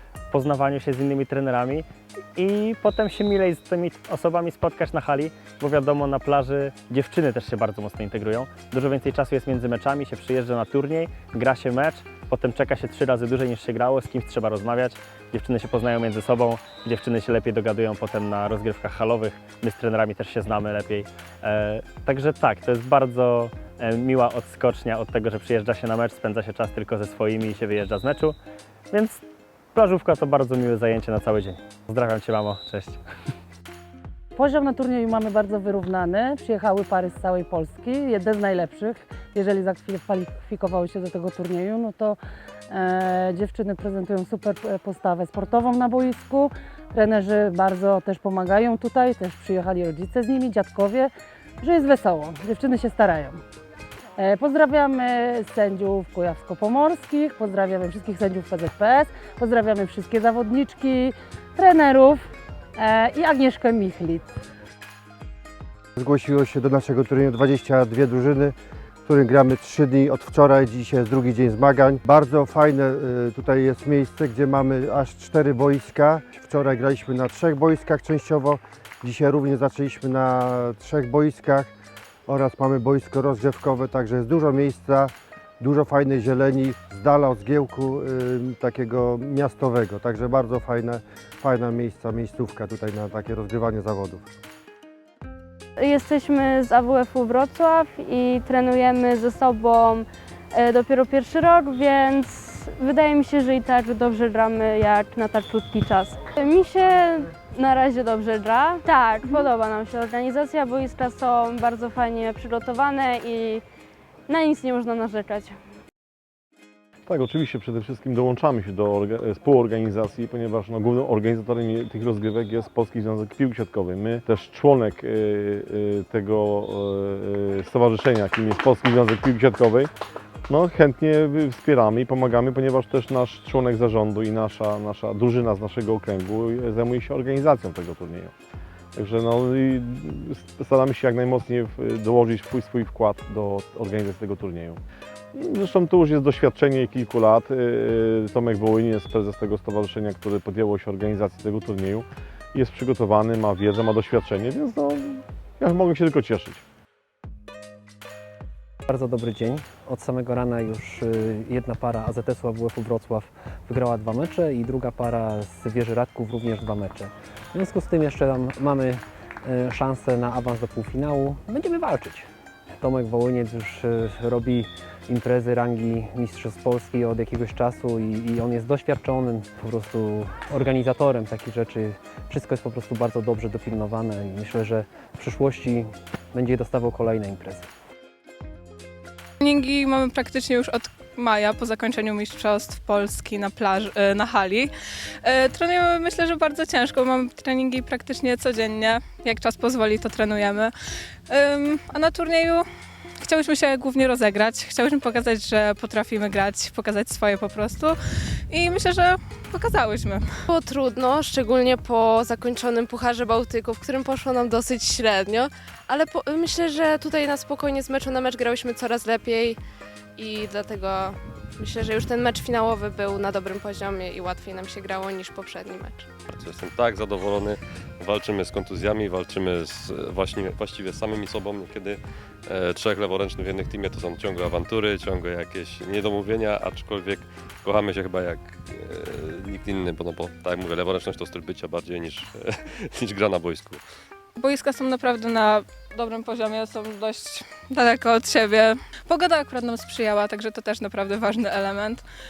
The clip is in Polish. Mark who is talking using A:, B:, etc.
A: poznawaniu się z innymi trenerami i potem się milej z tymi osobami spotkać na hali, bo wiadomo, na plaży dziewczyny też się bardzo mocno integrują. Dużo więcej czasu jest między meczami, się przyjeżdża na turniej, gra się mecz, potem czeka się trzy razy dłużej niż się grało, z kimś trzeba rozmawiać. Dziewczyny się poznają między sobą, dziewczyny się lepiej dogadują potem na rozgrywkach halowych, my z trenerami też się znamy lepiej. E, także tak, to jest bardzo e, miła odskocznia od tego, że przyjeżdża się na mecz, spędza się czas tylko ze swoimi i się wyjeżdża z meczu, więc plażówka to bardzo miłe zajęcie na cały dzień. Pozdrawiam Cię mamo, cześć.
B: Poziom na turnieju mamy bardzo wyrównany. Przyjechały pary z całej Polski, jedne z najlepszych. Jeżeli zakwalifikowały się do tego turnieju, no to e, dziewczyny prezentują super e, postawę sportową na boisku. Trenerzy bardzo też pomagają tutaj, też przyjechali rodzice z nimi, dziadkowie, że jest wesoło. Dziewczyny się starają. E, Pozdrawiamy sędziów kujawsko-pomorskich, pozdrawiamy wszystkich sędziów PZPS, pozdrawiamy wszystkie zawodniczki, trenerów e, i Agnieszkę Michlit.
C: Zgłosiło się do naszego turnieju 22 drużyny, którym gramy 3 dni od wczoraj, dzisiaj jest drugi dzień zmagań. Bardzo fajne y, tutaj jest miejsce, gdzie mamy aż 4 boiska. Wczoraj graliśmy na trzech boiskach częściowo, dzisiaj również zaczęliśmy na trzech boiskach oraz mamy boisko rozgrzewkowe, także jest dużo miejsca, dużo fajnej zieleni z dala od zgiełku y, takiego miastowego, także bardzo fajne, fajna miejsca, miejscówka tutaj na takie rozgrywanie zawodów.
D: Jesteśmy z AWF-u Wrocław i trenujemy ze sobą e, dopiero pierwszy rok, więc wydaje mi się, że i tak dobrze gramy jak na tak krótki czas. Mi się na razie dobrze gra. Tak, podoba nam się organizacja, boiska są bardzo fajnie przygotowane i na nic nie można narzekać.
E: Tak, oczywiście przede wszystkim dołączamy się do orga- współorganizacji, ponieważ no, głównym organizatorem tych rozgrywek jest Polski Związek Piłki Siatkowej. My też członek y, y, tego y, stowarzyszenia, jakim jest Polski Związek Piłki Siatkowej, no, chętnie wspieramy i pomagamy, ponieważ też nasz członek zarządu i nasza, nasza drużyna z naszego okręgu zajmuje się organizacją tego turnieju. Także no, staramy się jak najmocniej dołożyć swój, swój wkład do organizacji tego turnieju. Zresztą to już jest doświadczenie kilku lat. Yy, Tomek Wołynin jest prezes tego stowarzyszenia, które podjęło się organizacji tego turnieju. Jest przygotowany, ma wiedzę, ma doświadczenie, więc no, ja mogę się tylko cieszyć.
F: Bardzo dobry dzień. Od samego rana już y, jedna para AZS-u AWF-u Wrocław wygrała dwa mecze i druga para z Wieży Radków również dwa mecze. W związku z tym jeszcze mamy y, szansę na awans do półfinału. Będziemy walczyć. Tomek Wołyniec już y, robi imprezy rangi Mistrzostw Polski od jakiegoś czasu i, i on jest doświadczonym po prostu organizatorem takich rzeczy. Wszystko jest po prostu bardzo dobrze dopilnowane i myślę, że w przyszłości będzie dostawał kolejne imprezy.
G: Treningi mamy praktycznie już od maja po zakończeniu Mistrzostw Polski na, plaży, e, na hali. E, Trenujemy myślę, że bardzo ciężko. Mamy treningi praktycznie codziennie. Jak czas pozwoli, to trenujemy. A na turnieju chciałyśmy się głównie rozegrać. Chciałyśmy pokazać, że potrafimy grać, pokazać swoje po prostu. I myślę, że pokazałyśmy.
H: Było trudno, szczególnie po zakończonym Pucharze Bałtyku, w którym poszło nam dosyć średnio, ale po, myślę, że tutaj na spokojnie z meczu na mecz grałyśmy coraz lepiej i dlatego myślę, że już ten mecz finałowy był na dobrym poziomie i łatwiej nam się grało niż poprzedni mecz.
I: Bardzo Jestem tak zadowolony. Walczymy z kontuzjami, walczymy z, właśnie, właściwie z samymi sobą. Niekiedy e, trzech leworęcznych w jednym teamie to są ciągłe awantury, ciągłe jakieś niedomówienia, aczkolwiek kochamy się chyba jak e, nikt inny, bo, no, bo tak jak mówię, leworęczność to styl bycia bardziej niż, niż gra na boisku.
G: Boiska są naprawdę na dobrym poziomie, są dość daleko od siebie. Pogoda akurat nam sprzyjała, także to też naprawdę ważny element.